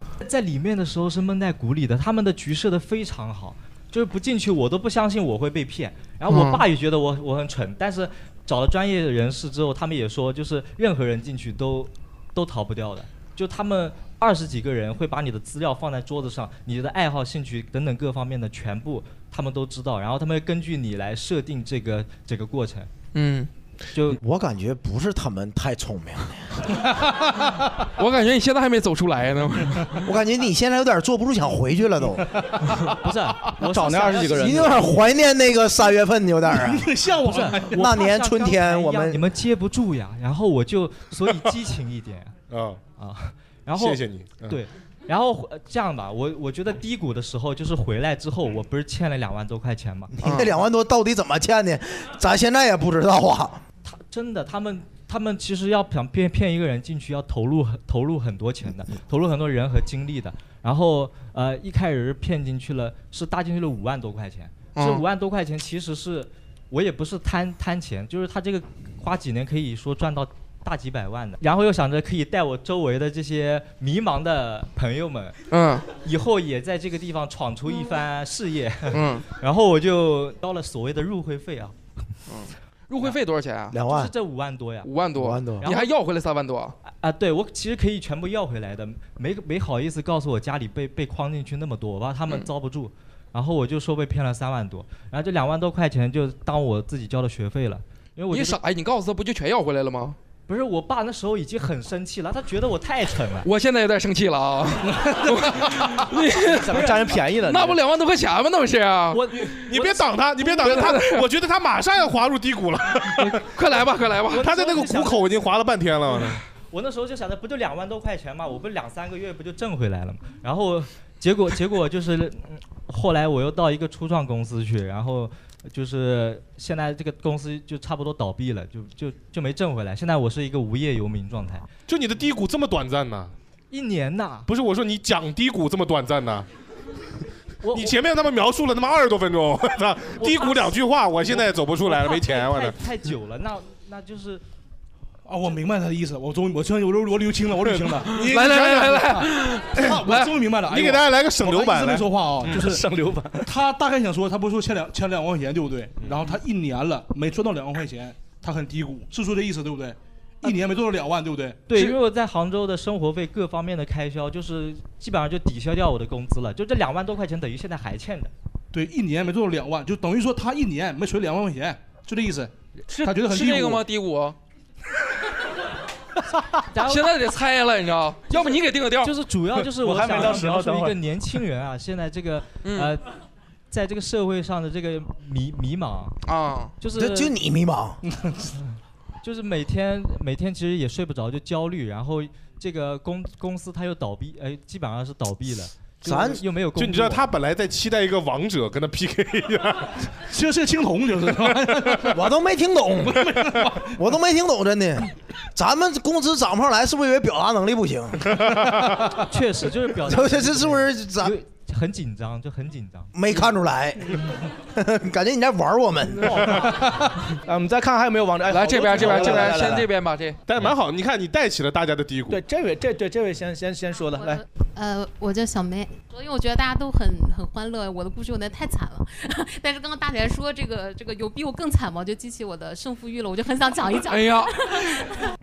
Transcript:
在里面的时候是闷在鼓里的，他们的局设的非常好，就是不进去我都不相信我会被骗。然后我嗯爸也觉得我我很蠢，但是找了专业人士之后，他们也说就是任何人进去都都逃不掉的，就他们。二十几个人会把你的资料放在桌子上，你的爱好、兴趣等等各方面的全部，他们都知道，然后他们根据你来设定这个这个过程。嗯，就我感觉不是他们太聪明了， 我感觉你现在还没走出来呢。 我感觉你现在有点坐不住，想回去了都。不是，啊我找是想要你有点怀念那个三月份，你有点啊。嗯像不是我那怕年像春刚才天一我样们你们接不住呀，然后我就所以 激情一点啊啊，然后谢谢你嗯对，然后呃这样吧，我我觉得低谷的时候就是回来之后，我不是欠了两万多块钱吗？你那两万多到底怎么欠的？咱现在也不知道啊。他真的，他们他们其实要想骗骗一个人进去，要投入很投入很多钱嗯的，投入很多人和精力的。然后呃，一开始是骗进去了，是搭进去了五万多块钱。这嗯五万多块钱其实是我也不是贪贪钱，就是他这个花几年可以说赚到大几百万的。然后又想着可以带我周围的这些迷茫的朋友们，嗯，以后也在这个地方闯出一番事业。嗯，然后我就交了所谓的入会费啊，入会费多少钱啊？两就是这五万多呀。五万多，五万多你还要回来三万多？啊，对我其实可以全部要回来的，没没好意思告诉我家里被被框进去那么多，我怕他们遭不住，嗯然后我就说被骗了三万多，然后这两万多块钱就当我自己交的学费了，因为 我你觉傻得呀？你告诉他不就全要回来了吗？不是我爸那时候已经很生气了，他觉得我太蠢了，我现在有点生气了啊！ 你怎么占人便宜了？那不两万多块钱吗？那不是啊？我你别挡他，你别挡他，他我觉得他马上要滑入低谷了。快来吧，快来吧！他在那个谷口已经滑了半天了。我那时候就想着不就两万多块钱嘛，我不两三个月不就挣回来了嘛，然后结果 结果就是、嗯后来我又到一个初创公司去，然后就是现在这个公司就差不多倒闭了，就就就没挣回来，现在我是一个无业游民状态。就你的低谷这么短暂呢？一年呐，不是我说你讲低谷这么短暂呢？你前面他妈描述了他妈二十多分钟，我操！ 低谷两句话，我现在也走不出来了，没钱，啊我太操！太久了，那那 就是啊，我明白他的意思，我终于，我现在我我捋清了，我捋清了 。你来来来来来啊我终于明白了。哎呦你给大家来个省流版我刚一直来没说话啊，嗯就是省流版。 嗯他大概想说，他不是说欠两欠两万块钱，对不对？然后他一年了没赚到两万块钱，他很低谷，是说这意思对不对？一年没赚到两万，对不对？对，是因为我在杭州的生活费各方面的开销，就是基本上就抵消掉我的工资了，就这两万多块钱等于现在还欠着。对，一年没做到两万，就等于说他一年没存两万块钱，就这意思。他觉得很是低这个谷吗？？低谷。啊现在得猜了，你知道？要不你给定个调。就是主要 就是我想要描述一个年轻人啊，现在这个嗯呃，在这个社会上的这个迷迷茫啊，就是就你迷茫，就是每天每天其实也睡不着，就焦虑，然后这个公公司它又倒闭，哎，基本上是倒闭了，就又没有工作，就你知道他本来在期待一个王者跟他 PK 一 下，其实是青铜就是 我都没听懂，我都没听懂，真的。咱们工资涨不上来，是不是因为表达能力不行？ 确实就是表达 这这是不是咱很紧张，就很紧张。没看出来？ 感觉你在玩我们。 啊，我们再看还有没有王者？哎来好多这边听众来这边这边来来先这边吧，这但是蛮好，你看你带起了大家的低谷。对，这位这对这位先先先说的，来，呃，我叫小梅，因为我觉得大家都很很欢乐，我的故事有点太惨了。 但是刚刚大姐说这个这个有比我更惨吗？就激起我的胜负欲了，我就很想讲一讲。哎呀